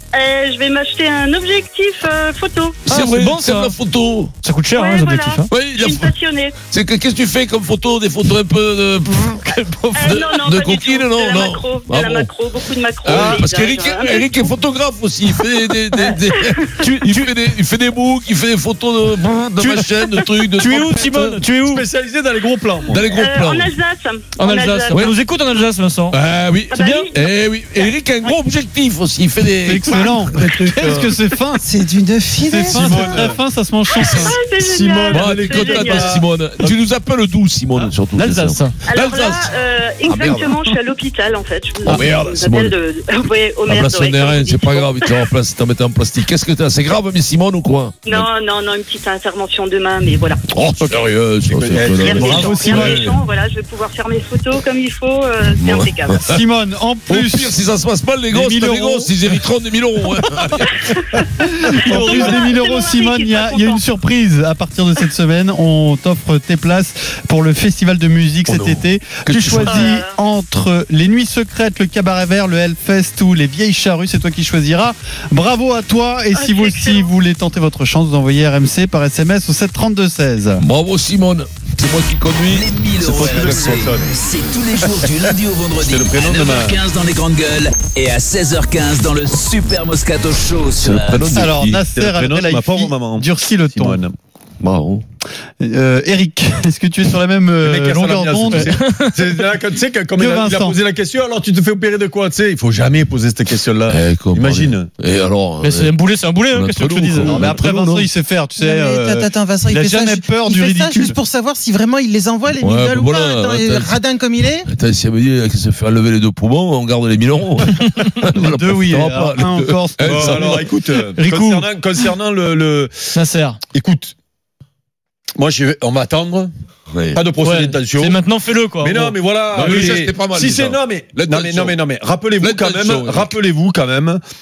Euh, Je vais m'acheter un objectif euh, photo. C'est vrai, bon, c'est ça. la photo. Ça coûte cher, Ouais, hein, les voilà. objectifs. hein. Oui, il Je y a- suis une passionnée. C'est que qu'est-ce que tu fais comme photo Des photos un peu de, Euh, de, non, non, de pas du coquines, tout. non, de la non. Macro, de Ah la bon. macro, beaucoup de macro. Ah, les parce visages, qu'Eric hein. Eric est photographe aussi. Il fait des, des- des- des- il, fait des il fait des books, il fait des photos de, de Tu- machines, de trucs, de Tu es où, trompettes, Simone Tu es où Spécialisé dans les gros plans. moi. Dans les gros Euh, plans. En Alsace. En Alsace. Ouais. On nous écoute en Alsace, Vincent. Ah oui, Ah c'est bah bien. oui. Eh oui, Eric a un gros objectif aussi. Il fait C'est des. excellent. euh, Qu'est-ce que c'est fin C'est d'une C'est finesse. fin, c'est très fin, ça se mange sans Ah, fin. c'est Simone, génial. Bon, allez, c'est contente, génial. Simone. Tu nous appelles d'où, Ah, Simone, surtout c'est ça L'Alsace. Alors là, L'Alsace. euh, exactement, je suis à l'hôpital en fait. Je vous, Oh, Ah, merde, je vous c'est bon. appelle de. Ouais, au La merde, place ouais, comme NRN, vous c'est dites. pas grave, tu en place, t'en mets en plastique. Qu'est-ce que t'as C'est grave, mais Simone ou quoi Non, non, non, une petite intervention demain, mais voilà. Oh, sérieux, c'est- c'est- Merci. Rien de Bravo, méchant, rien de Simone. méchant, voilà, je vais pouvoir faire mes photos comme il faut, euh, c'est Bon. impeccable. Simone, en Au plus, pire, si ça se passe mal, les gosses, 1000 t'as les euros. gosses, ils hériteront des 1000 euros. hein. en plus des 1000 euros, Simone, il y, a il y a une surprise à partir de cette semaine. On t'offre tes places pour le festival de musique Oh cet non. été. Que tu tu choisis. choisis entre les Nuits Secrètes, le Cabaret Vert, le Hellfest ou les Vieilles Charrues. C'est toi qui choisiras. Bravo à toi. Et Ah, si vous c'est aussi excellent. vous voulez tenter votre chance, vous envoyez RMC par SMS au 732-16. Bravo Simone, c'est moi qui conduis. Les 1000 euros pas Philippe RMC. Sanson. C'est tous les jours du lundi au vendredi. C'est le prénom à de ma- 9h15 dans les grandes gueules et à 16h15 dans le Super Moscato Show sur le prénom de- Alors, qui Nasser C'est le prénom de ma Al-Khelaifi pauvre maman. durcit le ton. Simone. Bravo. Euh, Eric, est-ce que tu es sur la même euh, Le mec a longueur sa d'onde lamiasse, tu sais. C'est là que tu sais que comme Que il a, il a Vincent. posé la question, alors tu te fais opérer de quoi Tu sais, il faut jamais poser cette question-là. Eh, comment Imagine. parler Et alors Mais c'est euh, un boulet, c'est un boulet, hein, Notre qu'est-ce que je te loup, dis quoi. Non, mais après, Non, non. Vincent, il sait faire, tu sais. Non, mais euh, attends, attends, Vincent, il a fait ça jamais ju- peur il du fait ça ridicule. juste pour savoir si vraiment il les envoie les Ouais, 1000 bah balles ou voilà, pas. Attends, il est attends. radin comme il est. Attends, si elle me dit qu'elle se fait enlever les deux poumons, on garde les 1000 euros. les deux, oui. profitera pas, alors, les un en deux. Corse. Eh, Bon, ça va. alors écoute, euh, Rico. concernant, concernant le, le- Sincère. Écoute, moi je vais, on va attendre Ouais. Pas de procès d'intention. C'est maintenant, fais-le, quoi. Oh. Mais non, Bon. mais voilà. Non, mais oui, le geste mais- est pas mal, Si déjà. c'est non, mais non, mais L'intention. non, mais non, mais rappelez-vous quand même, L'intention, oui. rappelez-vous quand même